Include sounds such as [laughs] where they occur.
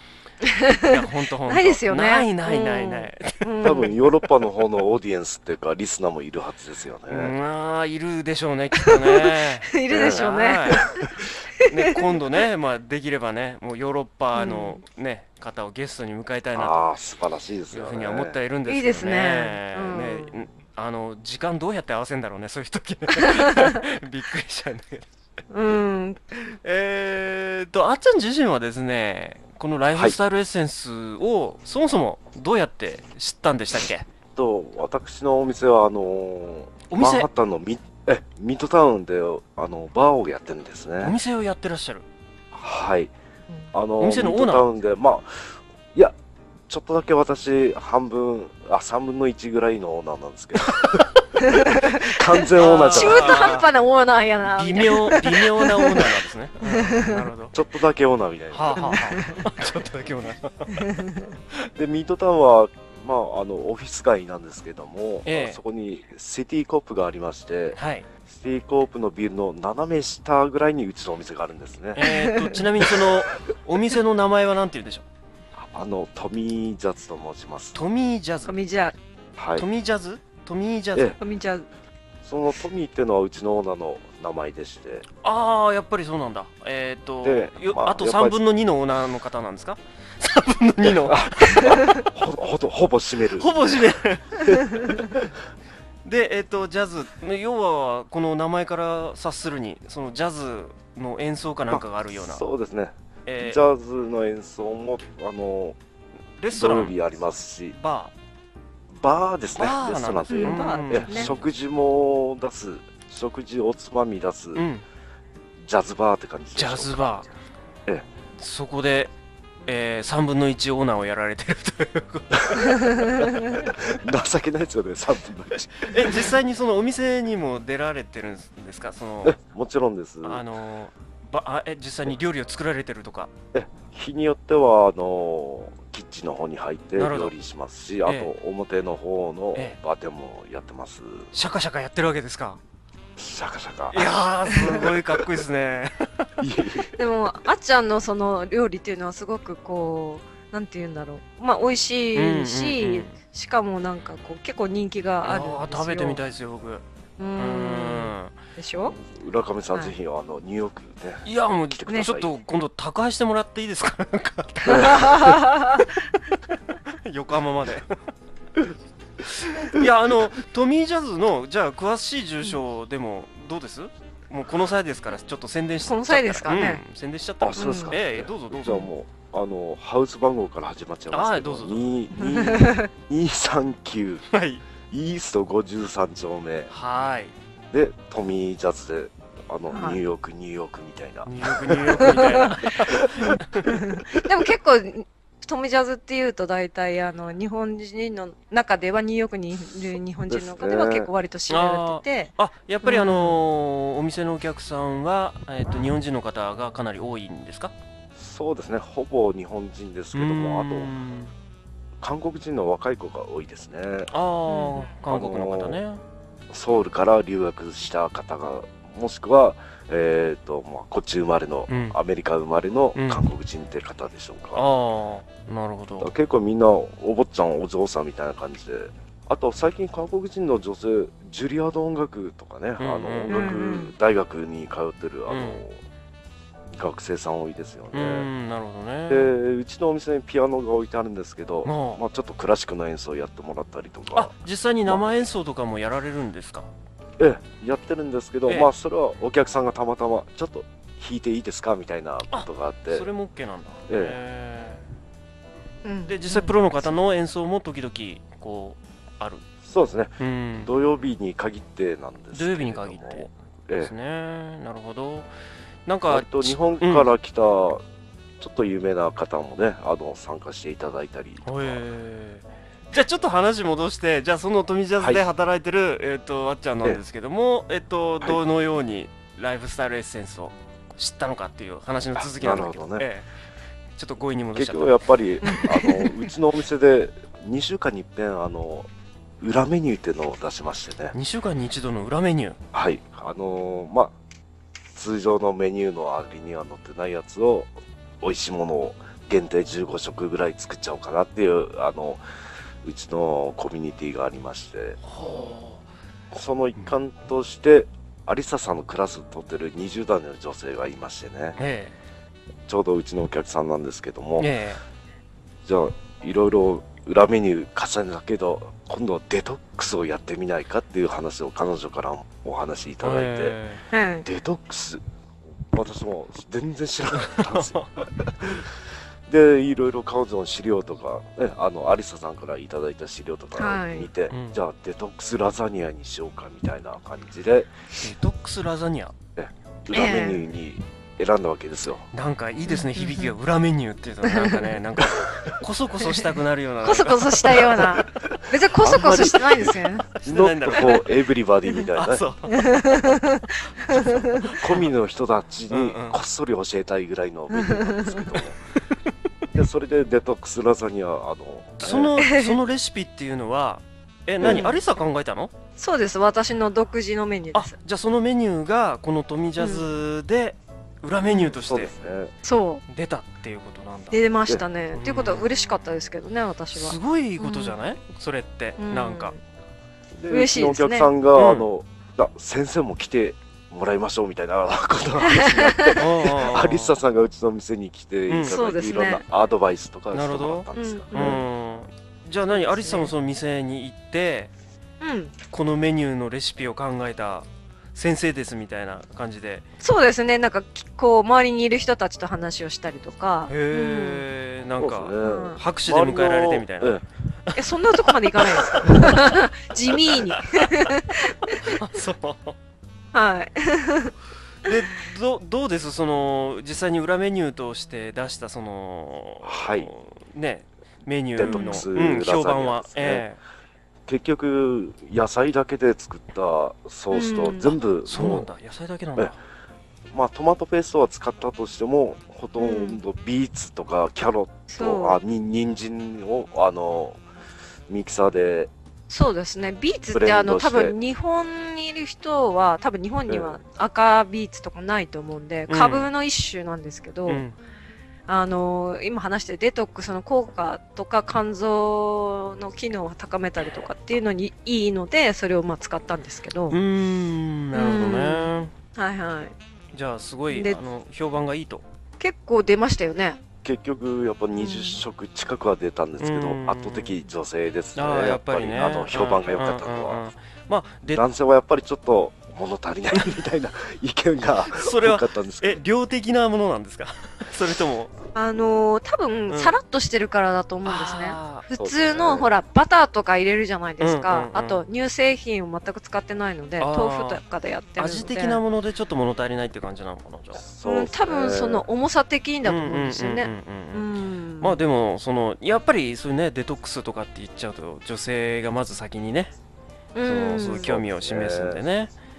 いや、ほんとほんと。ないですよねないないないない。うん多分ヨーロッパの方のオーディエンスっていうか、リスナーもいるはずですようね。ん、いるでしょうね、きっとね。 [laughs] いるでしょうね。はい。ね、今度 [laughs] ね、まあ、できればね、もうヨーロッパのね、方をゲストに迎えたいなとああ、素晴らしいですいうよふうね。には思ってはいるんですけどね。いいですねうんねんあの時間どうやって合わせんだろうね、そういう時ね [laughs] びっくりしちゃうんだけど。うん。えーっと、あっちゃん自身はですね、このライフスタイルエッセンスを、そもそもどうやって知ったんでしたっけと、私のお店は、あのーおマン店ハッ、タンのミえミッドタウンで、あの、バーをやってるんですおね。店をやってらっしゃる。はい。あのお店のオーナーミッドタウンで、まあ、いや、ちょっとだけ私、半分、あ、3分の1ぐらいのオーナーなんです [laughs] けど。完全オーナーじ中ゃない途半端なオーナーやな。み微たいな妙、微妙なオーナーなんですね。うんなるほど。はちょっとだけオーナーみたいな。あ、はあはあ、ちょっとだけオーナー。で、ミートタウンは、まあ、あのオフィス街なんですけども、ええそこにシティコープがありまして、はい。シティコープのビルの斜め下ぐらいにうちのお店があるんですね。えー、と、ちなみにその、お店の名前はなんて言うんでしょうあの、トミージャズと申します。トミージャズト。ミージャ、はいト。ミージャズトミージャえズえ。トミージャ、 [laughs] そのトミーっていうのはうちのオーナーの名前でして、ああ、やっぱりそうなんだ。えっ、でと、よまああとやっぱ3り分の2のオーナーの方なんですか ?3 分の2の。ほほとほぼ閉める。ほぼ知れ [laughs] で、えっ、と、ジャズ。要は、この名前から察するに、そのジャズの演奏かなんかがあるような。そうですね。えージャズの演奏も、あの、レストドラルン、ビーありますし、ババーですねバーなん、ですレストランといねうよりうんバも。ーえですね。食事も出す、食事おつまみ出す、ー、うん、ジャズバーって感じでしジょうャズバー。えそこで、えー、3分の1オーナーをやられてるということ情けないですよね、3分の1。 [laughs] え実際にそのお店にも出られてるんですかそのえもちろんです。あのばあえ実際に料理を作られてるとか日によっては、あの、キッチンの方に入ってなるほど料理しますし、あええと、表の方のえバーテンもやってます。シャカシャカやってるわけですかシャカシャカい。やーすごいかっこいいですねいえいでも、あっちゃんのその料理っていうのはすごくこう、なんて言うんだろう。まあ、美味しいし、うんうんうんしかもなんかこう、結構人気があるんあでーすよ。食べてみい。たいですよ僕ううーん。んでしょ [laughs] え [laughs] 浦上さん、はいぜひ、あの、ニューヨークで、いやもう来ちょてくださいっと今度宅配してもらっていいですかなんか横浜までいやあのトミージャズのじゃあ詳しい住所でもどうですもうこの際ですからちょっと宣伝しちゃったらこの際ですかね、うん、宣伝しちゃったらあ、そうですか。ええどうぞどうぞじゃあもう、あの、ハウス番号から始まっちゃいますはけど、いどうぞどうぞにに239はいイースト53丁目はいで、トミージャズで、あの、はいニューヨーク、ニューヨークみたいな。ニューヨークニューヨークみたいなでも結構、トミジャズっていうと大体あの日本人の中ではニューヨークにいる日本人の中では結構割と知られてて、あやっぱりあのーお店のお客さんは、えっと日本人の方がかなり多いんですかそうですね、ほぼ日本人ですけども、あと、韓国人の若い子が多いですね。あとあーう韓ん国の方ね、ソウルから留学した方が、もしくは、えっ、と、まあ、こっち生まれの、うんアメリカ生まれのうん韓国人って方でしょうか。ああなるほだからど結構みんな、お坊ちゃん、お嬢さんみたいな感じで。あと、最近韓国人の女性、ジュリアード音楽とかね、あの、うん音うん楽大学に通ってる、あの、学生さん多いですようーね。んなるほどねで、うちのお店にピアノが置いてあるんですけど、あまあ、ちょっとクラシックの演奏やってもらったりとあか、実際に生演奏とかもやられるんですかええ、やってるんですけど、ええまあ、それはお客さんがたまたま、ちょっと弾いていいですかみたいなことがあって、それも OK なんだえええうんーで実際プロの方の演奏も時々こうあるそうですね、うん土曜日に限ってなんですけ土れ曜ども日に限ってでえすえ、ねなるほどなんか割と日本から来た、ちょっと有名な方もね、あの参加していただいたりとか、へーじゃあちょっと話戻してじゃあそのトミジャズではい働いてる、えっ、とあっちゃんなんですけどもえっ、とはいどのようにライフスタイルエッセンスを知ったのかっていう話の続きなんだけどあなるほどねええちょっと強引に戻しち結ゃっ局やっぱり、あのうちのお店で2週間に一遍あの裏メニューっていうのを出しましてねた、2週間に一度の裏メニューはい、あのーまあ、通常のメニューのありには載ってないやつを、美味しいものを限定15食ぐらい作っちゃおうかなっていう、あの、うちのコミュニティがありまして、その一環として、アリサさんのクラスを取ってる20代の女性がいましてね、えちょうどうちのお客さんなんですけどもえ、えじゃあ、いろいろ裏メニュー重ねたけど、今度はデトックスをやってみないかっていう話を彼女からお話しいえただいて、えはいデトックス私も全然知らなかった [laughs] んですよでいろいろ彼女の資料とか、ね、あのアリサさんからいただいた資料とかはい見て、うんじゃあデトックスラザニアにしようかみたいな感じでデトックスラザニア裏メニューに選んだわけですよ、なんかいいですね響きが裏メニューっていうのはなんかねなんかこそこそしたくなるようなコソコソしたよ [laughs] うな。別にコソコソしてないですよね。してノないんッだトろうフォーエブリバディみたい [laughs] なあねそう込みの人たちうんにうん [laughs] こっそり教えたいぐらいのメニューなんですけどもででそれでデトックスラザニアあのその [laughs] そのレシピっていうのはえ何、うんアリサ考えたのそうです。私の独自のメニューあです。じゃあそのメニューがこのトミジャズで裏メニューとしそうてですねそ出たっていうことなんだう。出ましたねう。んっていうことは嬉しかったですけどね、私はす。ごいことじゃない、それって、うなん [laughs] か。で嬉しいですねうちのお客さんうんが、あのあ先生も来てもらいましょうみたいな [laughs] ことが [laughs] アアリッサさんがうちの店に来ていただいて、うんそうですねいろんなアドバイスとかしてもらったんですよううね。んじゃあ何アリスさんもその店に行ってうん。このメニューのレシピを考えた先生ですみたいな感じでそうですね。なんか、きこう、周りにいる人たちと話をしたりとか。うんへえ、なんそうですかねうん拍手で迎えられてみたい周な、え、そんなとこまでいかないです。 [laughs] 地味に。あ [laughs] そうはい。でどどうですその実際に裏メニューとして出したそのはいねメニュデートックスの、うん、ラザニ評ア判は、ですねえ結局野菜だけで作ったソースうとん全部えそうなんもだ野菜だけなんだうまあトマトペーストは使ったとしてもほとんどビーツとかキャロットそうあ。に人参をあのミキサーでそうですね。ビーツっブレンて、ドあの、多して分日本にいる人は、多分日本には赤ビーツとかないと思うんで、うん株の一種なんですけど、うんあのー今話してるデトックスの効果とか肝臓の機能を高めたりとかっていうのにいいのでそれをまあ使ったんですけど、うーんなるほどねはいはいじゃあすごいであの評判がいいと結構出ましたよね結局やっぱ20食近くは出たんですけど、うん圧倒的女性ですねああややっっぱぱりりねあの評判が良かったのは、うんうんうんまあで男性はやっぱりちょっと物足りないみたいな意見がそれ多はかったんですけえど量的なものなんですか [laughs] それともあのー多う分んさらっとしてるからだと思うんですね、あ普そうで通すの、ねほらバターとか入れるじゃないですうか、んうんうんあと乳製品を全く使ってないのであー豆腐とかでやってーるので味的なものでちょっと物足りないっていう感じなのかなじゃあそううでん、すね多分その重さ的にだと思うんですよね、うんうんうんううんうんんまあでもそのやっぱりそういうねデトックスとかって言っちゃうと女性がまず先にねそのそういう興味を示すんでね